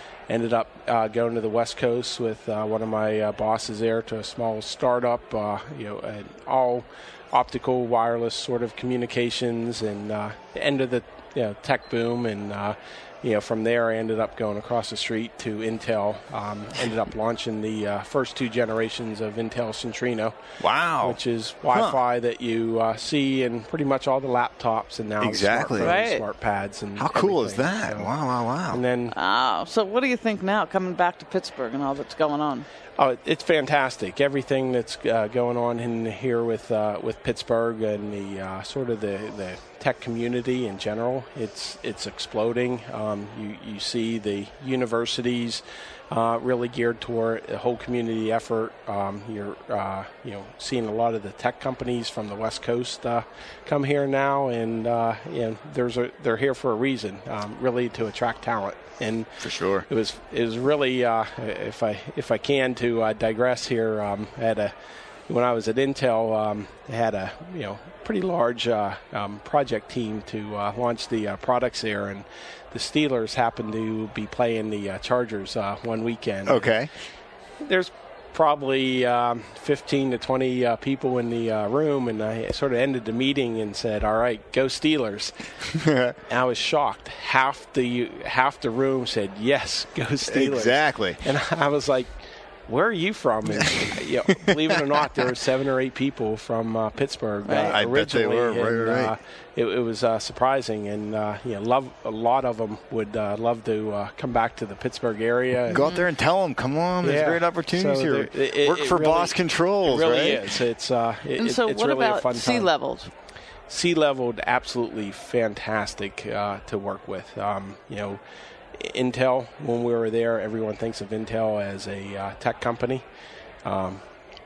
Ended up uh, going to the West Coast with uh, one of my uh, bosses there to a small startup. Uh, you know, an all optical wireless sort of communications and uh, the end of the you know, tech boom and uh, you know from there I ended up going across the street to Intel um, ended up launching the uh, first two generations of Intel Centrino wow, which is Wi-Fi that you uh, see in pretty much all the laptops and now the Exactly. smartphones, Right. smart pads and how cool is everything. that? So- Wow, wow, wow. and then Wow. Ah, So what do you think now, coming back to Pittsburgh and all that's going on? Oh, it- it's fantastic! Everything that's uh, going on in here with uh, with Pittsburgh and the uh, sort of the, the tech community in general, it's it's exploding. Um, you you see the universities uh, really geared toward a whole community effort. Um, you're uh, you know seeing a lot of the tech companies from the West Coast uh, come here now, and uh, and there's a they're here for a reason, um, really to attract talent and For sure. it was it was really uh, if I if I can to uh, digress here. Um, I had a when I was at Intel, um, I had a you know pretty large uh, um, project team to uh, launch the uh, products there, and the Steelers happened to be playing the uh, Chargers uh, one weekend. Okay. There's probably um, 15 to 20 uh, people in the uh, room, and I sort of ended the meeting and said, "All right, go Steelers." And I was shocked. Half the half the room said yes, go Steelers. Exactly. And I was like, "Where are you from?" And, you know, believe it or not, there were seven or eight people from uh, Pittsburgh uh, Right. I bet they originally. were. Right, and, right, uh, right. it, it was uh, surprising, and uh, you know, love a lot of them would uh, love to uh, come back to the Pittsburgh area. and- Go out there and tell them, come on, there's Yeah. great opportunities So here. there- it- it- Work it for really- Boss Controls, it really right? is. It's uh, it- And it- so it's what really a fun about sea time. levels? sea leveled absolutely fantastic uh, to work with um, you know intel when we were there everyone thinks of intel as a uh, tech company um,